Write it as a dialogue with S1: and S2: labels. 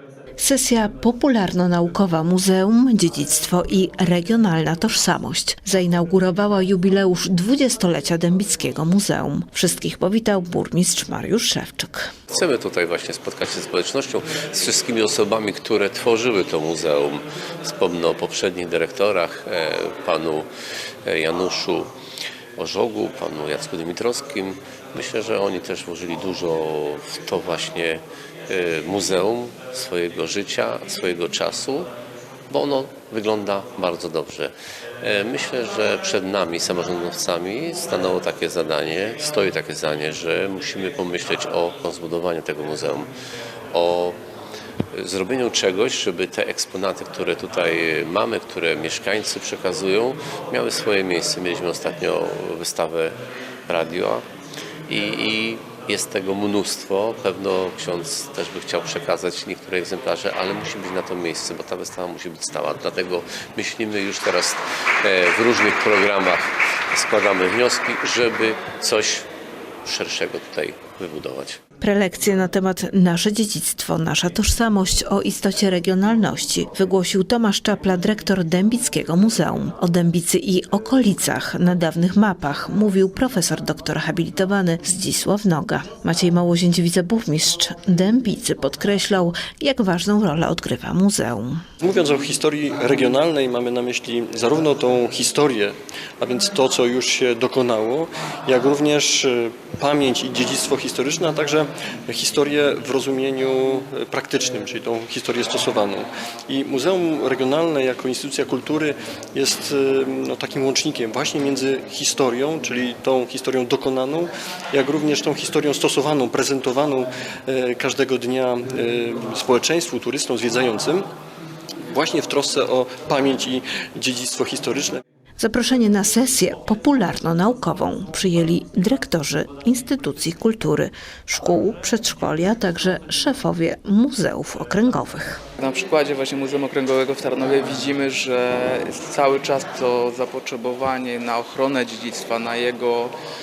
S1: Sesja popularno-naukowa Muzeum, Dziedzictwo i Regionalna Tożsamość zainaugurowała jubileusz dwudziestolecia Dębickiego Muzeum. Wszystkich powitał burmistrz Mariusz Szewczyk.
S2: Chcemy tutaj właśnie spotkać się z społecznością, z wszystkimi osobami, które tworzyły to muzeum. Wspomnę o poprzednich dyrektorach, e, panu e, Januszu Ożogu, panu Jacku Dymitrowskim. Myślę, że oni też włożyli dużo w to właśnie e, muzeum swojego życia, swojego czasu, bo ono wygląda bardzo dobrze. E, Myślę, że przed nami, samorządowcami, stanęło takie zadanie, stoi takie zadanie, że musimy pomyśleć o rozbudowaniu tego muzeum, o zrobieniu czegoś, żeby te eksponaty, które tutaj mamy, które mieszkańcy przekazują, miały swoje miejsce. Mieliśmy ostatnio wystawę radio i, i jest tego mnóstwo. Pewno ksiądz też by chciał przekazać niektóre egzemplarze, ale musi być na to miejsce, bo ta wystawa musi być stała. Dlatego myślimy już teraz e, w różnych programach, składamy wnioski, żeby coś szerszego tutaj wybudować.
S1: Prelekcję na temat Nasze dziedzictwo, nasza tożsamość o istocie regionalności wygłosił Tomasz Czapla, dyrektor Dębickiego Muzeum. O Dębicy i okolicach na dawnych mapach mówił profesor doktor habilitowany Zdzisław Noga. Maciej Małozięć, wiceburmistrz Dębicy podkreślał, jak ważną rolę odgrywa muzeum.
S3: Mówiąc o historii regionalnej, mamy na myśli zarówno tą historię, a więc to, co już się dokonało, jak również e, pamięć i dziedzictwo historyczne, a także historię w rozumieniu e, praktycznym, czyli tą historię stosowaną. I Muzeum Regionalne jako instytucja kultury jest e, no, takim łącznikiem właśnie między historią, czyli tą historią dokonaną, jak również tą historią stosowaną, prezentowaną e, każdego dnia społeczeństwu, turystom, zwiedzającym właśnie w trosce o pamięć i dziedzictwo historyczne.
S1: Zaproszenie na sesję popularno-naukową przyjęli dyrektorzy instytucji kultury, szkół, przedszkoli, a także szefowie muzeów okręgowych.
S4: Na przykładzie właśnie Muzeum Okręgowego w Tarnowie widzimy, że cały czas to zapotrzebowanie na ochronę dziedzictwa, na jego